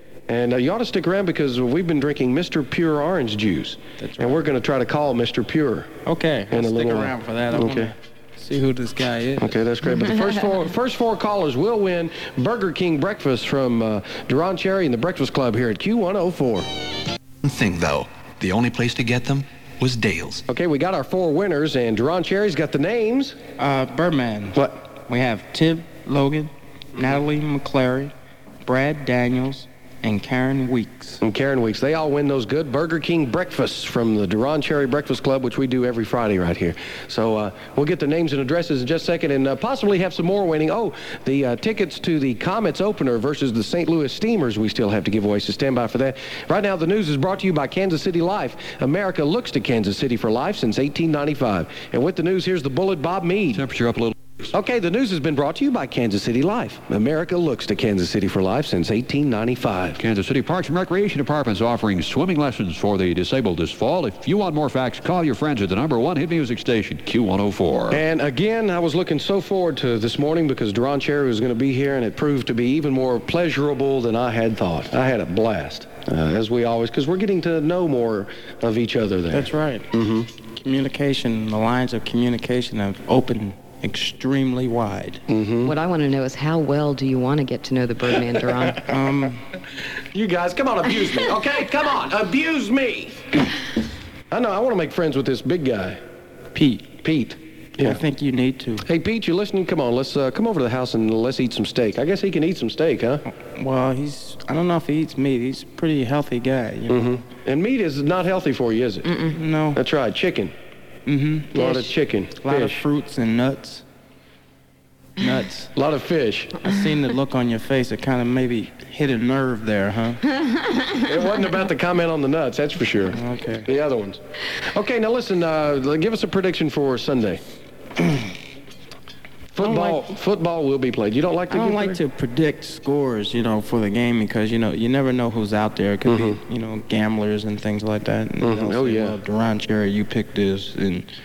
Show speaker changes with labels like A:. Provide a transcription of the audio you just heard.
A: And uh, you ought to stick around because we've been drinking Mr. Pure orange juice,
B: That's
A: and we're going to try to call Mr. Pure.
B: Okay,
A: In
B: I'll
A: a
B: stick
A: little while.
B: around for that. I
A: Okay.
B: wanna See who this guy is.
A: Okay, that's great. But the first four first four callers will win Burger King breakfast from uh, Duran Cherry and the Breakfast Club here at Q104.
C: One thing, though, the only place to get them was Dale's.
A: Okay, we got our four winners, and Duran Cherry's got the names.
B: Uh, Birdman.
A: What?
B: We have Tim Logan, Natalie McClary, Brad Daniels, and Karen Weeks.
A: and Karen Weeks. They all win those good Burger King breakfasts from the Duran Cherry Breakfast Club, which we do every Friday right here. So uh, we'll get the names and addresses in just a second and uh, possibly have some more winning. Oh, the uh, tickets to the Comets opener versus the St. Louis Steamers we still have to give away, so stand by for that. Right now, the news is brought to you by Kansas City Life. America looks to Kansas City for life since 1895. And with the news, here's the bullet, Bob Mead.
D: Temperature up a little.
A: Okay, the news has been brought to you by Kansas City Life. America looks to Kansas City for life since 1895.
D: Kansas City Parks and Recreation Department's offering swimming lessons for the disabled this fall. If you want more facts, call your friends at the number one hit music station, Q104.
A: And again, I was looking so forward to this morning because Duran Cherry was going to be here, and it proved to be even more pleasurable than I had thought. I had a blast, uh, as we always, because we're getting to know more of each other there.
B: That's right. Mm-hmm. Communication, the lines of communication have opened extremely wide.
A: Mm-hmm.
E: What I want to know is how well do you want to get to know the Birdman, Duran?
B: Um,
A: You guys, come on, abuse me, okay? Come on, abuse me. I know. I want to make friends with this big guy,
B: Pete.
A: Pete.
B: I think you need to.
A: Hey, Pete, you listening? Come on, let's uh, come over to the house and let's eat some steak. I guess he can eat some steak, huh?
B: Well, he's, I don't know if he eats meat. He's a pretty healthy guy. You know?
A: Mm-hmm. And meat is not healthy for you, is it?
B: No.
A: That's right, chicken.
B: Mm-hmm.
A: A lot of chicken.
B: A lot of
A: fish.
B: fruits and nuts. Nuts.
A: A lot of fish.
B: I seen the look on your face. It kind of maybe hit a nerve there, huh?
A: It wasn't about the comment on the nuts, that's for sure.
B: Okay.
A: The other ones. Okay, now listen, uh, l- give us a prediction for Sunday. football football will be played. You don't like to
B: I don't
A: give
B: like
A: predict-
B: to predict scores, you know, for the game because you know you never know who's out there. It could be, you know, gamblers and things like that.
A: Mhm.
B: And they'll
A: Mm-hmm. Oh,
B: say,
A: yeah.
B: Well, Duran Cherry, you picked this, and